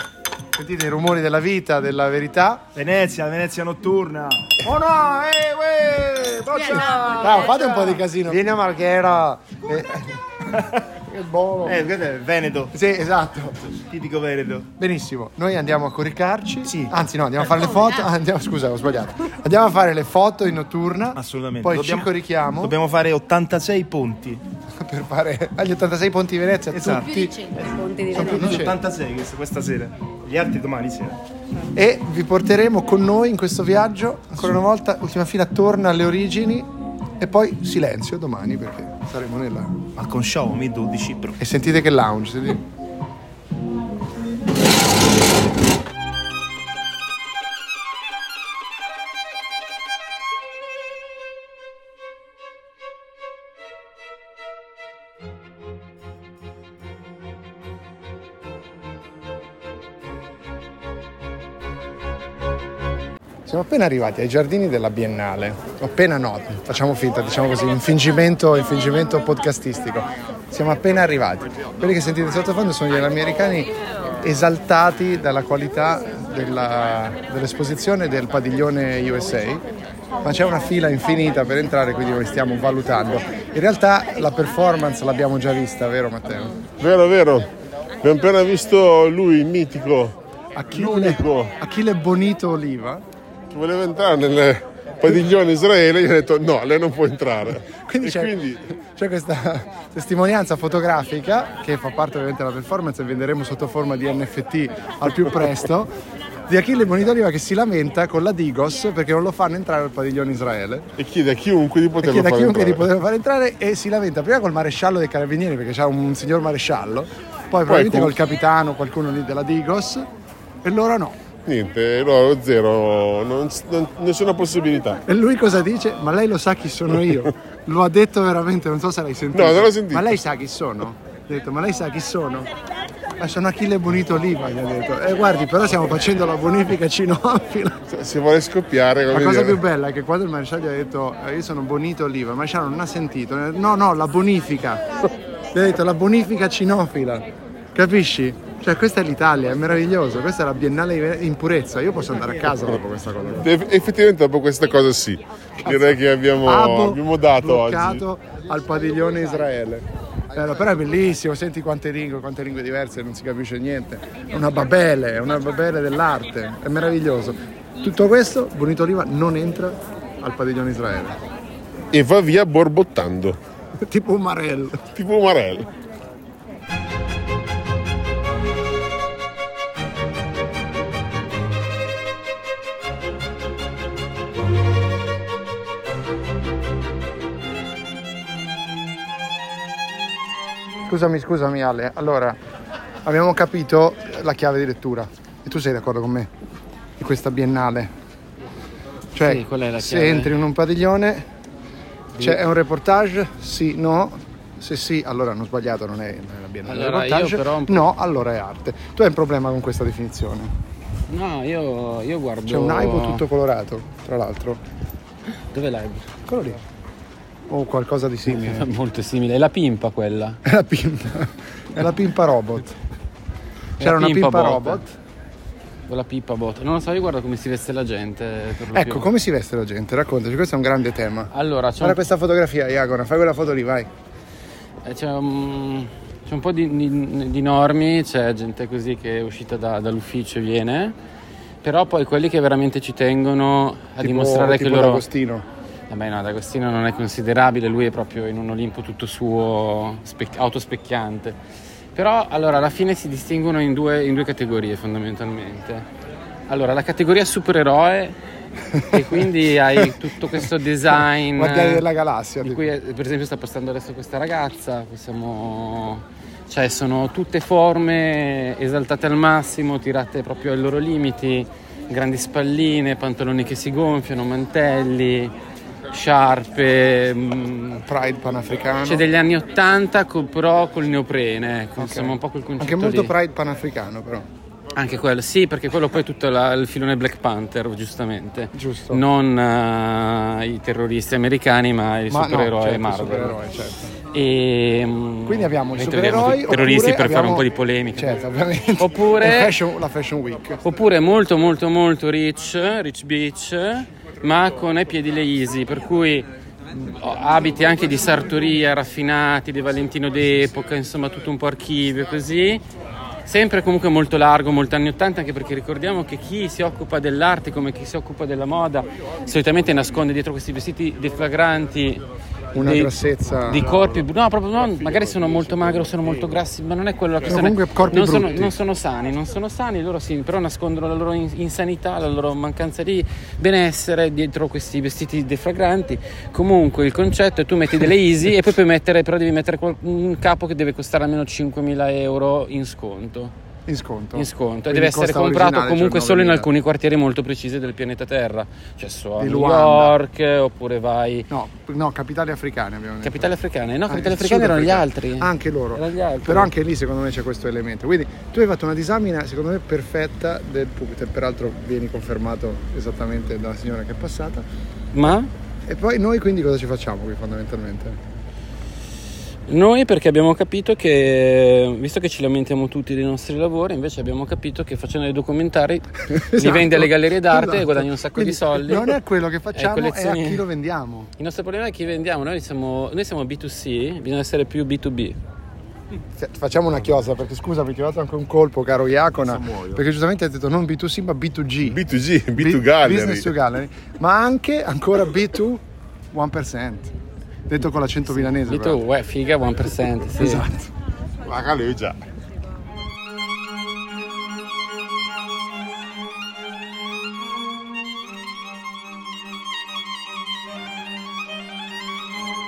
sentite i rumori della vita, della verità. Venezia, Venezia notturna. Oh no, eh, uè, boccia! Napoli, Bravo, fate un po' di casino. Vino Marghera. Eh. che buono. Eh, questo è Veneto, Sì, esatto. tipico Veneto. Benissimo, noi andiamo a coricarci. Sì. Anzi, no, andiamo a fare le foto. ah, andiamo- scusa, ho sbagliato. Andiamo a fare le foto in notturna. Assolutamente. Poi Dobbiamo- ci corichiamo Dobbiamo fare 86 ponti. per fare agli 86 ponti di Venezia. Esatto. Più Tutti. di 100 ponti di Sono Venezia. più di 100. 86 questa, questa sera. Gli altri domani sera. E vi porteremo con noi in questo viaggio. Ancora una volta, ultima fila torna alle origini. E poi silenzio domani perché saremo nella. Ma con Xiaomi 12 Pro. E sentite che lounge. sentite- Siamo appena arrivati ai giardini della Biennale, o appena no, facciamo finta, diciamo così, infingimento, infingimento podcastistico. Siamo appena arrivati. Quelli che sentite sottofondo sono gli americani esaltati dalla qualità della- dell'esposizione del padiglione USA ma c'è una fila infinita per entrare, quindi noi stiamo valutando. In realtà la performance l'abbiamo già vista, vero Matteo? Vero, vero. Abbiamo appena visto lui, il mitico, Achille, l'unico Achille Bonito Oliva. che voleva entrare nel padiglione Israele. Gli ho detto: No, lei non può entrare. Quindi E c'è, quindi c'è questa testimonianza fotografica che fa parte ovviamente della performance e venderemo sotto forma di NFT al più presto di Achille Bonito Oliva che si lamenta con la Digos perché non lo fanno entrare al padiglione Israele e chiede a chiunque di e poterlo chiede a fare chiunque di entrare. poterlo far entrare e si lamenta prima col maresciallo dei carabinieri perché c'è un signor maresciallo poi probabilmente con- col capitano qualcuno lì della Digos e loro no Niente, loro zero, non, non- nessuna possibilità. e lui cosa dice? ma lei lo sa chi sono io lo ha detto veramente non so se l'hai sentito No, non l'ho sentito. ma lei sa chi sono? ha detto ma lei sa chi sono? ma sono Achille Bonito Oliva gli ha detto e guardi però stiamo facendo la bonifica cinofila Se vuole scoppiare, La come cosa dire, più bella è che quando il maresciallo gli ha detto "Eh, io sono Bonito Oliva, il maresciallo non ha sentito, ne- no no la bonifica. Gli ho detto la bonifica cinofila, capisci? Cioè questa è l'Italia, è meraviglioso, questa è la biennale in purezza, io posso andare a casa dopo questa cosa. qua. Eff- Effettivamente dopo questa cosa sì, direi che abbiamo, Abo abbiamo dato oggi. Ah, bloccato al padiglione Israele. Bello, però è bellissimo, senti quante lingue, quante lingue diverse, non si capisce niente. È una babele, è una babele dell'arte, è meraviglioso. Tutto questo Bonito Oliva non entra al padiglione Israele. E va via borbottando, Tipo un marello. tipo Marello. Scusami, scusami Ale, allora abbiamo capito la chiave di lettura e tu sei d'accordo con me di questa biennale? Cioè, Sì, qual è la se chiave? entri in un padiglione, c'è è un reportage? Sì, no? Se sì, allora non ho sbagliato, non è, non è la biennale. del Allora, io reportage. però un po'- No, allora è arte. Tu hai un problema con questa definizione. No, io, io guardo. C'è un aibo tutto colorato, tra l'altro. Dov'è l'aibo? Quello lì. O qualcosa di simile. Molto simile, è la pimpa quella. È la pimpa. È la pimpa robot. C'era una pimpa pimpa botta. robot. O la pippa botta. Non lo so, io guardo come si veste la gente. eh, per lo Ecco, più. come si veste la gente? Raccontaci, questo è un grande tema. Allora, c'è Guarda un, questa fotografia, Iagona, fai quella foto lì, vai. eh, c'è un- c'è un po' di, di- di normi, c'è gente così che è uscita da- dall'ufficio e viene. Però poi quelli che veramente ci tengono a Tipo- dimostrare tipo che loro. D'Agostino. Eh beh, no, D'Agostino non è considerabile, lui è proprio in un Olimpo tutto suo, spec- autospecchiante. Però allora alla fine si distinguono in due, in due categorie fondamentalmente. Allora, la categoria supereroe, e quindi hai tutto questo design. Guardiani della galassia, Di tipo. cui eh, per esempio sta passando adesso questa ragazza, possiamo. Cioè, sono tutte forme esaltate al massimo, tirate proprio ai loro limiti, grandi spalline, pantaloni che si gonfiano, mantelli, sciarpe, mm, Pride panafricano. c'è degli anni 80 co- però col neoprene, ecco, Ok. insomma un po' quel concetto Anche molto lì. pride panafricano, però. Anche quello, sì, perché quello poi è tutto la- il filone Black Panther, giustamente. Giusto. Non eh, i terroristi americani, ma i Ma no, supereroi certo, Marvel. supereroi, certo. E, mm, Quindi abbiamo i ovviamente abbiamo supereroi. i terroristi oppure per fare un abbiamo- po' di polemica. Certo, ovviamente. Oppure- La fashion, la fashion week. Oppure molto molto molto rich, rich beach, ma con ai piedi le easy, per cui mh, abiti anche di sartoria, raffinati, di Valentino d'epoca, insomma tutto un po' archivio così. Sempre comunque molto largo, molto anni 80, anche perché ricordiamo che chi si occupa dell'arte come chi si occupa della moda solitamente nasconde dietro questi vestiti deflagranti Una dei- grassezza- di corpi, no, proprio no, magari sono molto magro, sono molto grassi, ma non è quello la questione. comunque corpi Cioè, non sono, brutti. non sono sani, non sono sani, loro sì, però nascondono la loro in- insanità, la loro mancanza di benessere dietro questi vestiti defragranti. Comunque il concetto è tu metti delle easy e poi puoi mettere, però devi mettere qual- un capo che deve costare almeno 5.000 euro in sconto. In sconto. In sconto e Quindi deve essere costa comprato originale, cioè comunque solo in 9.000. alcuni quartieri molto precisi del pianeta Terra, cioè so a Di New Luanda. York oppure vai No, no, capitali africane abbiamo detto. Capitali africane? No, Ah, capitali africane erano gli sudafricane. altri. Anche loro. Erano gli altri. Però anche lì secondo me c'è questo elemento. Quindi tu hai fatto una disamina secondo me perfetta del pubblico, Cioè, peraltro vieni confermato esattamente dalla signora che è passata. Ma E poi noi quindi cosa ci facciamo qui fondamentalmente? noi perché abbiamo capito che, visto che ci lamentiamo tutti dei nostri lavori, invece abbiamo capito che facendo dei documentari li Esatto. vendi alle gallerie d'arte e Esatto. guadagni un sacco Quindi di soldi. Non è quello E che facciamo, è a collezioni- chi lo vendiamo. Il nostro problema è chi vendiamo, noi siamo, noi siamo B2C, bisogna essere più B2B. Cioè, Facciamo una chiosa, perché scusa, mi ti ho dato anche un colpo, caro Iacona. Perché giustamente hai detto non B2C ma B2G. B2G, B- B2 Gallery. Business to gallery, ma anche ancora B2 1%. Detto con l'accento milanese. B2, però. uè, figa, 1%. Sì. Esatto. La galleggia.